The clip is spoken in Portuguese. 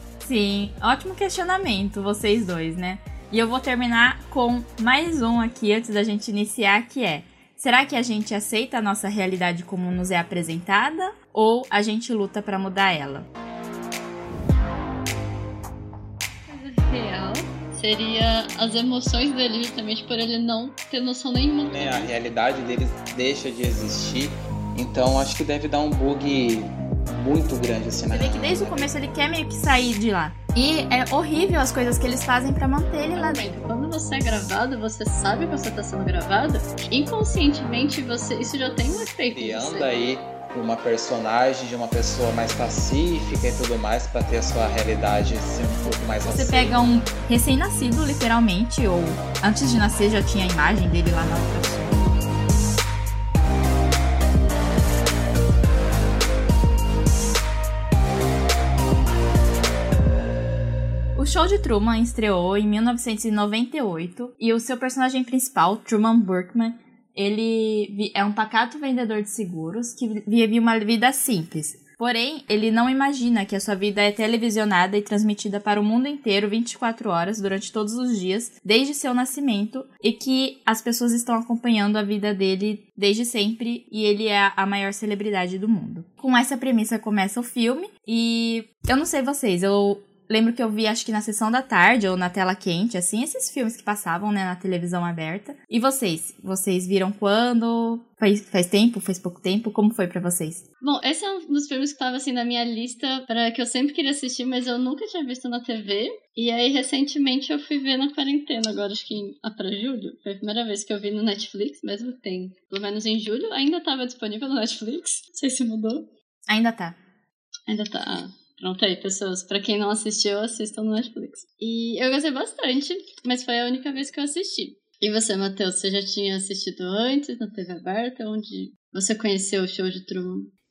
Sim, ótimo questionamento, vocês dois, né? E eu vou terminar com mais um aqui antes da gente iniciar, que é: será que a gente aceita a nossa realidade como nos é apresentada ou a gente luta para mudar ela? Real seria as emoções dele, justamente por ele não ter noção nenhuma. Né, a realidade deles deixa de existir, então acho que deve dar um bug muito grande assim, né? Você vê que desde o começo ele quer meio que sair de lá. E é horrível as coisas que eles fazem para manter ele lá dentro. Quando você é gravado, você sabe que você tá sendo gravado, inconscientemente você isso já tem um efeito. E anda aí uma personagem de uma pessoa mais pacífica e tudo mais para ter a sua realidade ser um pouco mais Você pega um recém-nascido, literalmente, ou antes de nascer já tinha a imagem dele lá na outra O show de Truman estreou em 1998 e o seu personagem principal, Truman Burkman, ele é um pacato vendedor de seguros que vive uma vida simples. Porém, ele não imagina que a sua vida é televisionada e transmitida para o mundo inteiro 24 horas durante todos os dias, desde seu nascimento, e que as pessoas estão acompanhando a vida dele desde sempre e ele é a maior celebridade do mundo. Com essa premissa começa o filme e eu não sei vocês, eu Lembro que eu vi, acho que na sessão da tarde ou na tela quente, assim, esses filmes que passavam, né, na televisão aberta. E vocês? Vocês viram quando? Faz, faz tempo? Faz pouco tempo? Como foi para vocês? Bom, esse é um dos filmes que tava, assim, na minha lista para que eu sempre queria assistir, mas eu nunca tinha visto na TV. E aí, recentemente, eu fui ver na quarentena, agora acho que em, ah, pra julho. Foi a primeira vez que eu vi no Netflix, mesmo tem, pelo menos em julho. Ainda tava disponível no Netflix, não sei se mudou. Ainda tá. Ainda tá. Pronto aí, pessoas. Pra quem não assistiu, assistam no Netflix. E eu gostei bastante, mas foi a única vez que eu assisti. E você, Matheus, você já tinha assistido antes na TV aberta? Onde você conheceu o show de Truman?